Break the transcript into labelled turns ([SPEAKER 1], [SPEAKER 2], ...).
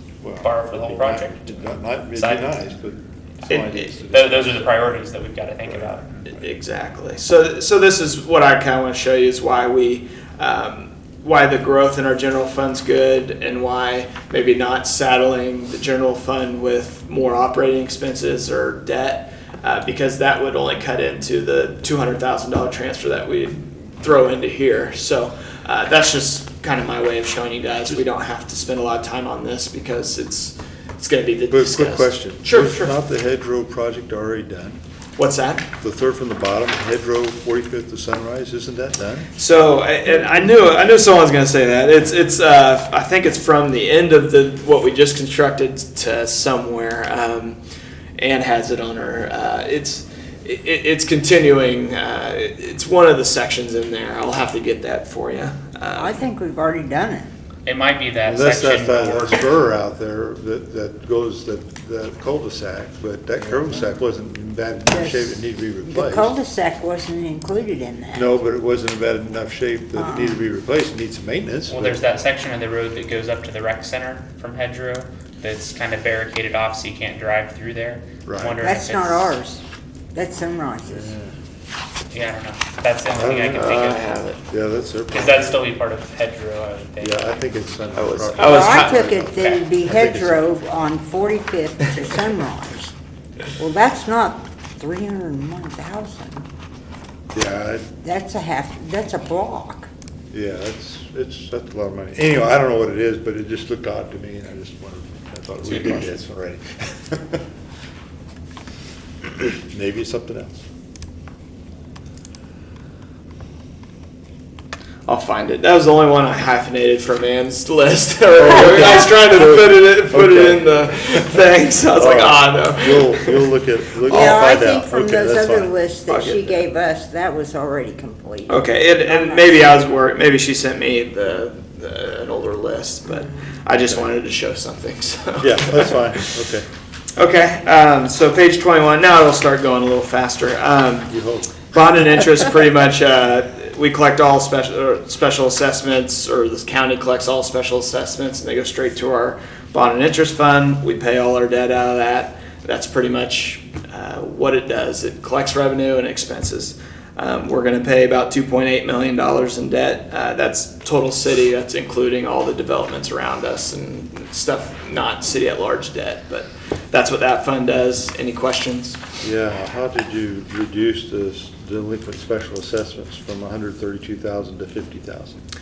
[SPEAKER 1] borrow for the whole project?
[SPEAKER 2] Not, not, it'd be
[SPEAKER 1] Side.
[SPEAKER 2] nice, but.
[SPEAKER 3] It-
[SPEAKER 2] Side is-
[SPEAKER 1] Tho- Those are the priorities that we've got to think about.
[SPEAKER 3] exactly. So so this is what I kind of want to show you is why we. Um, why the growth in our general fund's good and why maybe not saddling the general fund with more operating expenses or debt uh, because that would only cut into the $200,000 transfer that we throw into here. So uh, that's just kind of my way of showing you guys we don't have to spend a lot of time on this because it's it's going to be the
[SPEAKER 2] But quick question.
[SPEAKER 3] Sure,
[SPEAKER 2] Is
[SPEAKER 3] sure.
[SPEAKER 2] Not the hedgerow project already done?
[SPEAKER 3] What's that?
[SPEAKER 2] The third from the bottom, hedgerow, forty-fifth to sunrise, isn't that done?
[SPEAKER 3] So, I- and I knew I knew someone was going to say that. It's it's uh, I think it's from the end of the what we just constructed to somewhere. Um, Anne has it on her. Uh, it's it, it's continuing. Uh, it- it's one of the sections in there. I'll have to get that for you.
[SPEAKER 4] I
[SPEAKER 3] Uh,
[SPEAKER 4] think we've already done it.
[SPEAKER 1] It might be that
[SPEAKER 2] Unless that's
[SPEAKER 1] section.
[SPEAKER 2] that
[SPEAKER 1] where-
[SPEAKER 2] spur out there that, that goes, that, that cul-de-sac, but that cul-de-sac wasn't in bad enough shape, it needed to be
[SPEAKER 4] The
[SPEAKER 2] replaced.
[SPEAKER 4] cul-de-sac wasn't included in that.
[SPEAKER 2] No, but it wasn't in bad enough shape that it needed to be replaced, it needs some maintenance.
[SPEAKER 1] Well,
[SPEAKER 2] but-
[SPEAKER 1] there's that section of the road that goes up to the rec center from Hedgerow that's kind of barricaded off so you can't drive through there. I'm
[SPEAKER 2] Right.
[SPEAKER 1] wondering if
[SPEAKER 4] That's not
[SPEAKER 1] it's-
[SPEAKER 4] ours. That's Sunrise's.
[SPEAKER 1] Yeah, I don't know. That's the only thing I can
[SPEAKER 2] I
[SPEAKER 3] I
[SPEAKER 1] think of.
[SPEAKER 3] have it.
[SPEAKER 2] Yeah, that's their
[SPEAKER 1] Because
[SPEAKER 2] problem.
[SPEAKER 1] that'd still be part of Hedgerow, I would think.
[SPEAKER 2] Yeah, I think it's on
[SPEAKER 3] I was-
[SPEAKER 2] property.
[SPEAKER 3] I was
[SPEAKER 4] Well, I
[SPEAKER 3] Oh, hot-
[SPEAKER 4] took it that it'd be
[SPEAKER 2] I think it's-
[SPEAKER 4] hedgerow on 45th to Sunrise. Well, that's not 301,000.
[SPEAKER 2] Yeah, I-
[SPEAKER 4] That's a half, that's a block.
[SPEAKER 2] yeah, it's, it's, that's a lot of money. Anyway, I don't know what it is, but it just looked odd to me, and I just wondered, I thought we did this already. Maybe it's something else.
[SPEAKER 3] I'll find it. That was the only one I hyphenated from Anne's list. I was trying to put it in, put it in the thing, so I was like, ah, no.
[SPEAKER 2] You'll, you'll look at, look,
[SPEAKER 4] Yeah,
[SPEAKER 2] I'll
[SPEAKER 4] I
[SPEAKER 2] find
[SPEAKER 4] think
[SPEAKER 2] out.
[SPEAKER 4] from
[SPEAKER 2] Okay,
[SPEAKER 4] those
[SPEAKER 2] that's
[SPEAKER 4] other
[SPEAKER 2] fine.
[SPEAKER 4] lists that
[SPEAKER 3] I'll
[SPEAKER 4] she
[SPEAKER 3] get that.
[SPEAKER 4] gave us, that was already complete.
[SPEAKER 3] Okay, and, and maybe I was worried. Maybe she sent me the, the an older list, but I just wanted to show something. So.
[SPEAKER 2] Yeah, that's fine, okay,
[SPEAKER 3] Okay. Um, so page twenty-one. Now it'll start going a little faster. Um,
[SPEAKER 2] you hope.
[SPEAKER 3] bond and interest, pretty much. Uh, we collect all special or special assessments, or the county collects all special assessments, and they go straight to our bond and interest fund. We pay all our debt out of that. That's pretty much uh, what it does. It collects revenue and expenses. Um, we're going to pay about $2.8 million in debt. Uh, that's total city. That's including all the developments around us and stuff, not city at large debt. But that's what that fund does. Any questions?
[SPEAKER 2] Yeah, how did you reduce this delinquent special assessments from hundred thirty-two thousand to fifty thousand?